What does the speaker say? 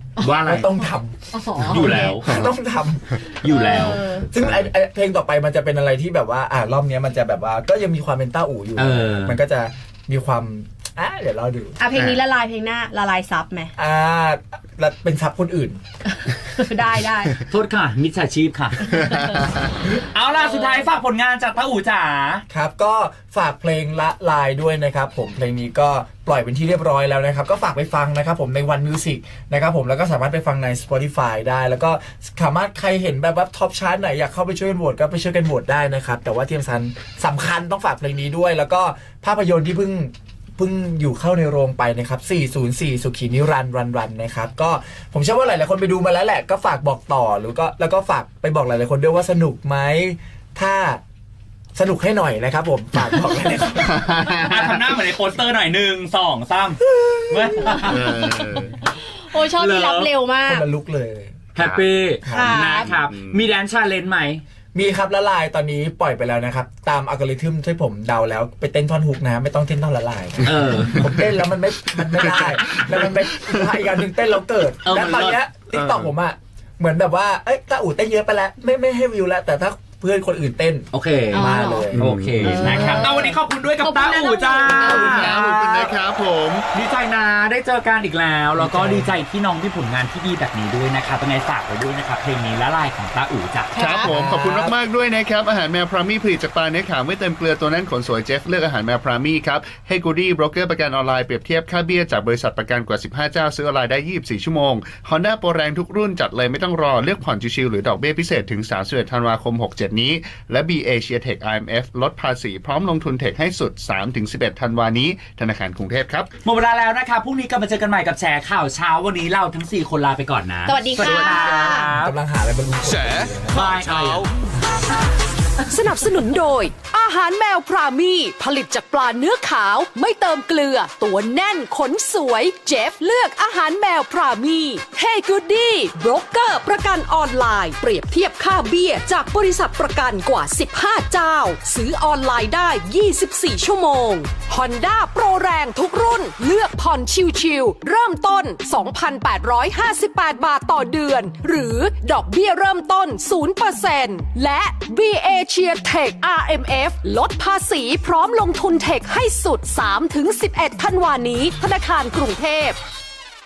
ว่าอะไรว่าต้องทอ๋ออยู่แล้วำต้องทอยู่แล้วเออำซึ่งไอไอ้เพลงต่อไปมันจะเป็นอะไรที่แบบว่า อ่ารอบเนี้ยมันจะแบบว่าก็ยังมีความเป็นต้าอู่อยู่ เออ มันก็จะมีความ อะเดี๋ยวเราดูอะเพลงนี้ละลายเพลงหน้าละลายซับไหมอ่าแล้วเป็นซับคนอื่น ได้ได้โทษค่ะ มิจฉาชีพค่ะ เอาล่ะ สุดท้ายฝากผลงานจากตาอูจ๋าครับ ก็ฝากเพลงละลายด้วยนะครับผมเพลงนี้ก็ปล่อยเป็นที่เรียบร้อยแล้วนะครับ ก็ฝากไปฟังนะครับผมในวันมิวสิกนะครับผมแล้วก็สามารถไปฟังใน Spotify ได้ แล้วก็สามารถใครเห็นแบบว่าท็อปชาร์ตไหนอยากเข้าไปช่วยกันโหวตก็ไปช่วยกันโหวตได้นะครับ แต่ว่าที่สำคัญสำคัญต้องฝากเพลงนี้ด้วย แล้วก็ภาพยนตร์ที่เพิ่ง เพิ่งอยู่เข้าในโรงไปนะครับ 404 สุขีนิรันดร์รันรันนะครับ ก็ผมเชื่อว่าหลายๆคนไปดูมาแล้วแหละ ก็ฝากบอกต่อหรือก็แล้วก็ฝากไปบอกหลายๆคนด้วยว่าสนุกไหม ถ้าสนุกให้หน่อยนะครับผม ฝากบอกเลยนะครับอะทำหน้าเหมือนในโปสเตอร์หน่อยหนึ่งสองสามเออ โอ้ยชอบที่รับเร็วมากคนละลุกเลย แฮปปี้ครับ นะครับ มีแดนชาเลนจ์ไหม มีครับละลายตอนนี้ปล่อยไปแล้วนะครับ ตามอัลกอริทึมที่ผมเดาแล้วไปเต้นท่อนฮุกนะไม่ต้องเต้นท่อนละลายเออ ผมเต้นแล้วมันไม่มันไม่ได้ แล้วมันไม่อีกอันหนึ่งเต้นแล้วเกิด เออและมันตอนเนี้ยเลิศติ๊กต็อกผมอะเหมือนแบบว่าเอ้ยตาอู่เต้นเยอะไปแล้ว ไม่ไม่ให้วิวแล้ว แต่ถ้า เพื่อนคนอื่นเต้นโอเคอ๋อมาเลย โอเคนะครับเอาวันนี้ขอบคุณด้วยกับตาอู่จ้าขอบคุณครับขอบคุณนะครับผม ดีใจนะได้เจอกันอีกแล้ว แล้วก็ดีใจที่น้องที่ผลงานที่ดีแบบนี้ด้วยนะครับยังไงฝากไว้ด้วยนะครับเพลงนี้ละลายของตาอู่จ้ะ ครับผม ขอบคุณมาก ๆ ด้วยนะครับ อาหารแมวพรามี่ผลิตจากปลาเนื้อขาวไม่เต็มเกลือตัวนั้นขนสวยเจฟเลือกอาหารแมวพรามี่ครับให้กูดี้บรกเกอร์ประกันออนไลน์เปรียบเทียบค่าเบี้ยจากบริษัทประกันกว่า 15 เจ้า ซื้อออนไลน์ได้ 24 ชั่วโมง Honda โปรแรงทุกรุ่นจัดเลยไม่ต้องรอ เลือกผ่อนชิวๆหรือดอกเบี้ยพิเศษถึง 31 ธันวาคม 67นี้ และ BA เชียร์เทค IMF ลดภาษีพร้อมลงทุนเทคให้สุด 3-11 ธันวานี้ ธนาคารกรุงเทพครับ หมดเวลาแล้วนะครับพรุ่งนี้กลับมาเจอกันใหม่กับแชร์ข่าวเช้าวันนี้เราทั้ง 4 คนลาไปก่อนนะ สวัสดีค่ะรับกำลังหาอะไรบรรลุแฉบายเช้าสนับสนุนโดย อาหารแมวพรามี ผลิตจากปลาเนื้อขาว ไม่เติมเกลือ ตัวแน่นขนสวย เจฟเลือกอาหารแมวพรามีเฮกูดี้บรกเกอร์ประกันออนไลน์ เปรียบเทียบค่าเบี้ย จากบริษัทประกันกว่า 15 เจ้า ซื้อออนไลน์ได้ 24 ชั่วโมง Honda โปรแรงทุกรุ่น เลือกผ่อนชิวๆเริ่มต้น 2,858 บาทต่อเดือน หรือดอกเบี้ยเริ่มต้น 0%และ BA c h e e r Tech RMF ลดภาษีพร้อมลงทุนเทคให้สุด 3-11ธันวานี้ ธนาคารกรุงเทพ